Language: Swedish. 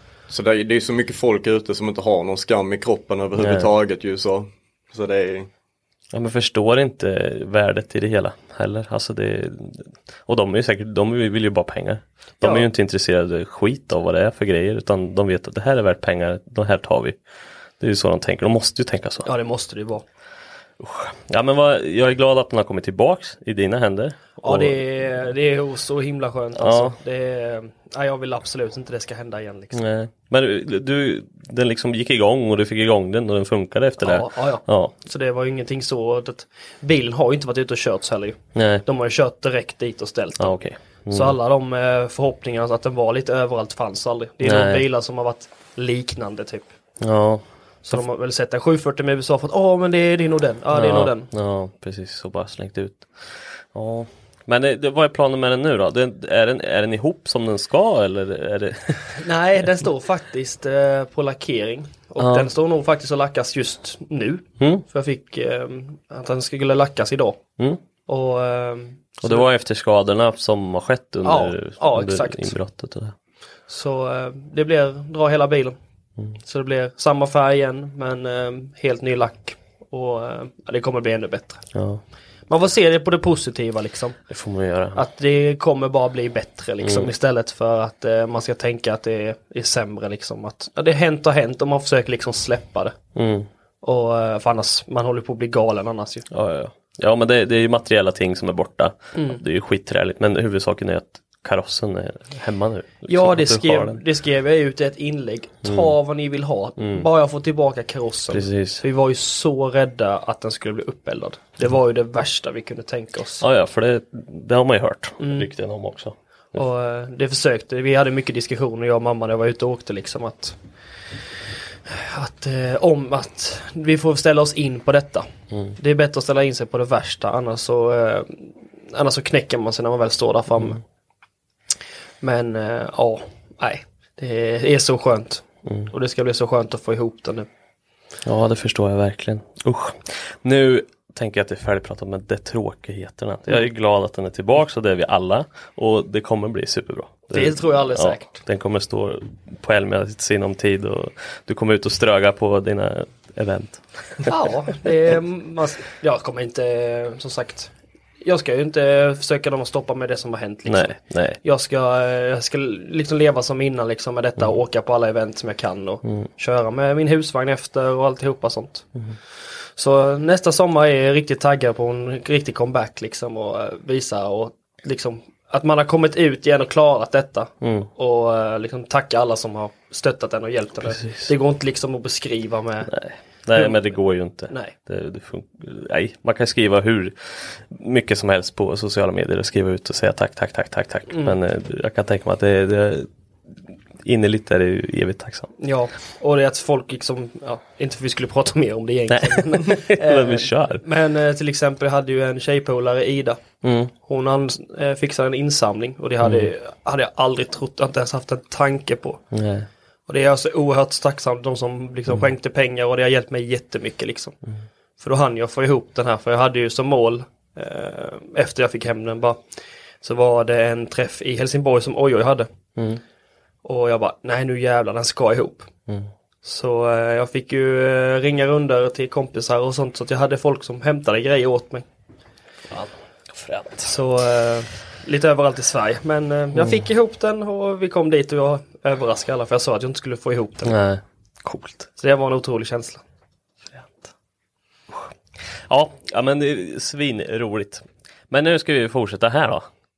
Så det är, det är så mycket folk ute som inte har någon skam i kroppen överhuvudtaget ju så. Så det är, Ja men förstår inte värdet i det hela heller. Alltså det, och de är ju säkert, de vill ju bara pengar. De Ja. är ju inte intresserade skit av vad det är för grejer utan de vet att det här är värt pengar, det här tar vi. Det är ju så de tänker, de måste ju tänka så. Ja det måste det ju vara. Ja men vad, jag är glad att den har kommit tillbaks i dina händer. Ja Och- det är, det är så himla skönt Ja. alltså. Det är, ja, jag vill absolut inte det ska hända igen liksom. Nej. Men du- du, den liksom gick igång och du fick igång den och den funkade efter det. Ja, ja, ja. ja. Så det var ju ingenting så att bilen har ju inte varit ute och körts heller ju. Nej. De har ju kört direkt dit och ställt Ja den. okej. Så alla de eh, förhoppningarna att den var lite överallt fanns aldrig. Det är Nej. de bilar som har varit liknande typ. Ja. Så de har väl sett en 740 med USA och fått åh men det, det är nog den, ja det är nog den. Ja, precis. Och bara slängt ut. Ja. Men det, det, vad är planen med den nu då? Den, är, den, är den ihop som den ska eller är det? Nej den står faktiskt eh, på lackering. Och Ja. den står nog faktiskt och lackas just nu. Mm. För jag fick eh, att den skulle lackas idag. Mm. Och, eh, Och det var efter skadorna som har skett under, Ja, ja, under exakt. inbrottet. Och det. Så eh, det blir dra hela bilen. Mm. Så det blir samma färg igen men eh, helt ny lack. Och eh, ja, det kommer bli ännu bättre. Ja, Man får se det på det positiva liksom. det får man göra. Att det kommer bara bli bättre liksom Mm. istället för att eh, man ska tänka att det är, är sämre liksom. Att ja, det hänt har hänt och man försöker liksom släppa det. Mm. Liksom, Och eh, för annars, man håller på att bli galen annars ju. Ja, ja, ja. ja men det, det är ju materiella ting som är borta. Mm. Det är ju skitträligt men huvudsaken är att karossen är hemma nu. Liksom, Ja att det du har skrev, den. Mm. det skrev jag ut i ett inlägg. Ta vad ni vill ha. Bara jag får tillbaka karossen. Precis. Vi var ju så rädda att den skulle bli uppeldad. Det Mm. var ju det värsta vi kunde tänka oss. Ja, ja, för det, det har man ju hört Mm. rykten om också. Och eh, det försökte, vi hade mycket diskussioner jag och mamma när jag var ute och åkte liksom att att eh, om att vi får ställa oss in på detta. Det är bättre att ställa in sig på det värsta annars så eh, annars så knäcker man sig när man väl står där framme. Men eh, ja, nej. Det är så skönt. Och det ska bli så skönt att få ihop den nu. Ja, det förstår jag verkligen. Usch. Nu tänker jag att det är färdigpratat med det tråkigheterna. Jag är glad att den är tillbaka och det är vi alla. Och det kommer bli superbra. Det tror jag alldeles säkert. Den kommer stå på Elmia i sinom tid och du kommer ut och ströga på dina event. Ja, det är, man, jag kommer inte, eh, som sagt. Jag ska ju inte försöka dem att stoppa med det som har hänt. Liksom. Nej, nej. Jag ska, eh, jag ska liksom leva som innan liksom, med detta och åka på alla event som jag kan och köra med min husvagn efter och alltihopa sånt. Så nästa sommar är jag riktigt taggad på en riktig comeback liksom och eh, visa och liksom att man har kommit ut igen och klarat detta. Och eh, liksom tacka alla som har stöttat en och hjälpt en. Det går inte liksom att beskriva med Nej, men det går ju inte. Nej. Det, det fun- nej, man kan skriva hur mycket som helst på sociala medier och skriva ut och säga tack, tack, tack, tack, tack. Mm. Men eh, jag kan tänka mig att det, det innerligt är det ju evigt tacksam. Ja, och det är att folk liksom, ja, inte för vi skulle prata mer om det Nej, egentligen. men- men eh, vi kör. Men eh, till exempel jag hade ju en tjejpolare, Ida. Hon ans- eh, fixade en insamling och det hade, hade jag aldrig trott, inte ens haft en tanke på. Nej. Och det är jag så oerhört tacksam de som liksom skänkte pengar och det har hjälpt mig jättemycket liksom. För då hann jag få ihop den här, för jag hade ju som mål eh, efter jag fick hem den bara så var det en träff i Helsingborg som Ojoj hade. Och jag bara, nej nu jävlar den ska ihop. Så eh, jag fick ju eh, ringa runder till kompisar och sånt så att jag hade folk som hämtade grejer åt mig. Fränt. Så eh, lite överallt i Sverige. Men eh, jag fick ihop den och vi kom dit och jag överraskade alla för jag sa att jag inte skulle få ihop den. Nej. Coolt. Så det var en otrolig känsla. Ja, ja men det är svinroligt. Men nu ska vi fortsätta här då.